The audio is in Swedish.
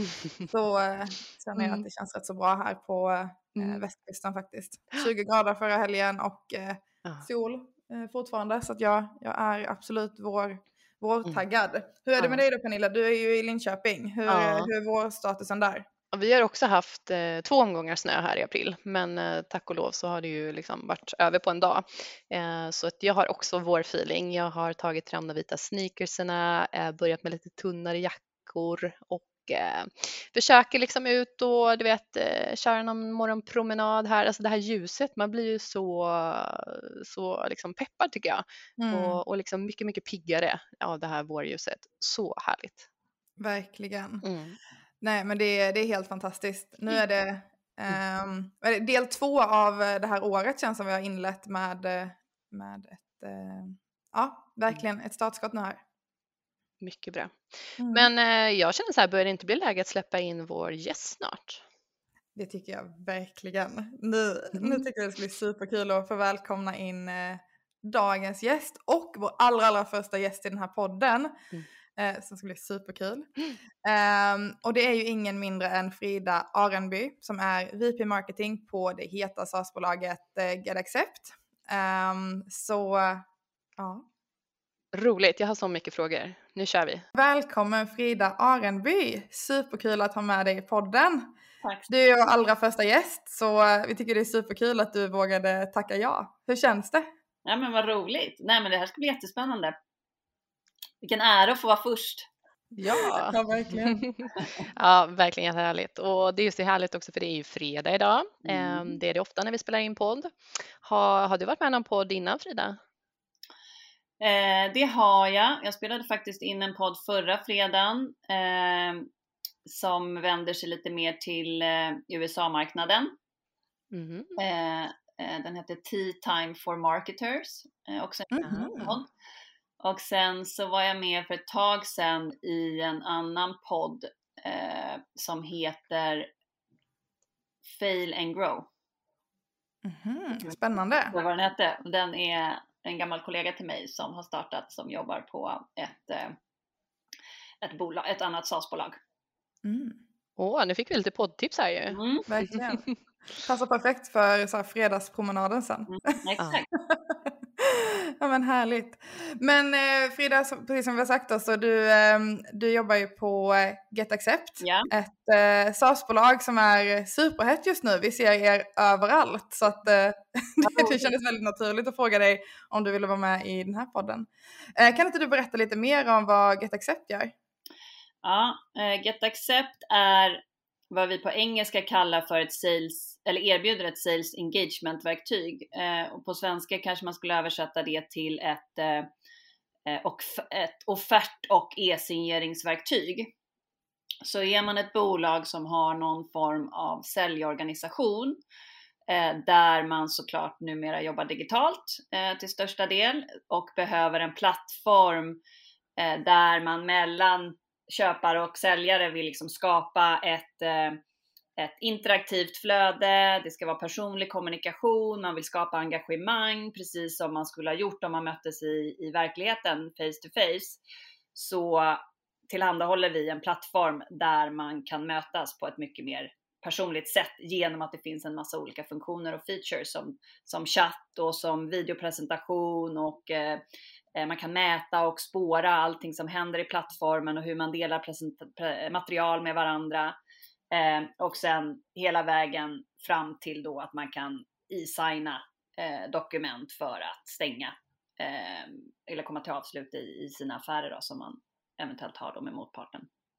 så äh, känner jag att mm. det känns rätt så bra här på äh, mm. västkusten faktiskt. 20 grader förra helgen och äh, sol äh, fortfarande. Så att jag, jag är absolut vår, vårtaggad. Mm. Hur är det med dig då Pernilla? Du är ju i Linköping. Hur, hur är vårstatusen där? Vi har också haft eh, två omgångar snö här i april, men eh, tack och lov så har det ju liksom varit över på en dag. Eh, så att jag har också vårfeeling. Jag har tagit fram de vita sneakerserna, eh, börjat med lite tunnare jackor och eh, försöker liksom ut och du vet eh, köra någon morgonpromenad här. Alltså det här ljuset, man blir ju så, så liksom peppad tycker jag Mm, och, och liksom mycket, mycket piggare av det här vårljuset. Så härligt. verkligen. Mm. Nej, men det, är- det är helt fantastiskt. Nu är det vad är det, del två av eh, det här året känns som vi har inlett med, eh, med ett, eh, ja, verkligen ett startskott nu här. Mycket bra. Mm. Men eh, jag känner så här, börjar det inte bli läge att släppa in vår gäst snart? Det tycker jag verkligen. Nu, nu Mm. tycker jag det ska bli superkul att få välkomna in eh, dagens gäst och vår allra, allra första gäst i den här podden. Mm. Eh, som ska bli superkul. Ehm, och det är ju ingen mindre än Frida Arenby som är VP Marketing på det heta SaaS-bolaget eh, GetAccept. Ehm, så ja, Roligt, jag har så mycket frågor. Nu kör vi. välkommen Frida Arenby. Superkul att ha med dig i podden. Tack. Du är vår allra första gäst så eh, vi tycker det är superkul att du vågade tacka ja. Hur känns det? Ja, men vad roligt. Nej, men det här ska bli jättespännande. Vilken ära att få vara först. Ja. Ja, verkligen. ja, verkligen jättehärligt. Och det är just det härligt också för det är ju fredag idag. Mm. Ehm, Det är det ofta när vi spelar in podd. Har, har du varit med i någon podd innan Frida? Eh, det har jag. Jag spelade faktiskt in en podd förra fredagen eh, som vänder sig lite mer till eh, USA-marknaden. Eh, den heter Tea Time for Marketers. Eh, också en Mhm. podd. Och sen så var jag med för ett tag sedan i en annan podd eh, som heter Fail and Grow. Mhm, Spännande. vad den hette. Den är en gammal kollega till mig som har startat som jobbar på ett, eh, ett, bolag, ett annat SaaS-bolag. Mm, Åh, nu fick vi lite poddtips här ju. Mm, verkligen. Passar perfekt för så här, fredagspromenaden sen. exakt. ja men härligt. Men eh, Frida, så, precis som vi har sagt då, så du, ehm, du jobbar ju på eh, GetAccept. Ja. Ett eh, SaaS-bolag som är superhett just nu. Vi ser er överallt. Så att, eh, det, det kändes väldigt naturligt att fråga dig om du ville vara med i den här podden. Eh, kan inte du berätta lite mer om vad GetAccept gör? Ja, eh, GetAccept är vad vi på engelska kallar för ett sales, eller erbjuder ett sales engagement-verktyg. Eh, och på svenska kanske man skulle översätta det till ett, eh, eh och, ett offert och e-signeringsverktyg. Så är man ett bolag som har någon form av säljorganisation eh, där man såklart numera jobbar digitalt eh, till största del och behöver en plattform eh, där man mellan köpare och säljare vill liksom skapa ett, ett interaktivt flöde, det ska vara personlig kommunikation, man vill skapa engagemang precis som man skulle ha gjort om man möttes i, i verkligheten face to face. Så tillhandahåller vi en plattform där man kan mötas på ett mycket mer personligt sätt genom att det finns en massa olika funktioner och features som, som chatt och som videopresentation och eh, eh man kan mäta och spåra allting som händer i plattformen och hur man delar present- material med varandra. Eh, och sen hela vägen fram till då att man kan e-signa eh, dokument för att stänga eh, eller komma till avslut i, i sina affärer då, som man eventuellt har då med motparten.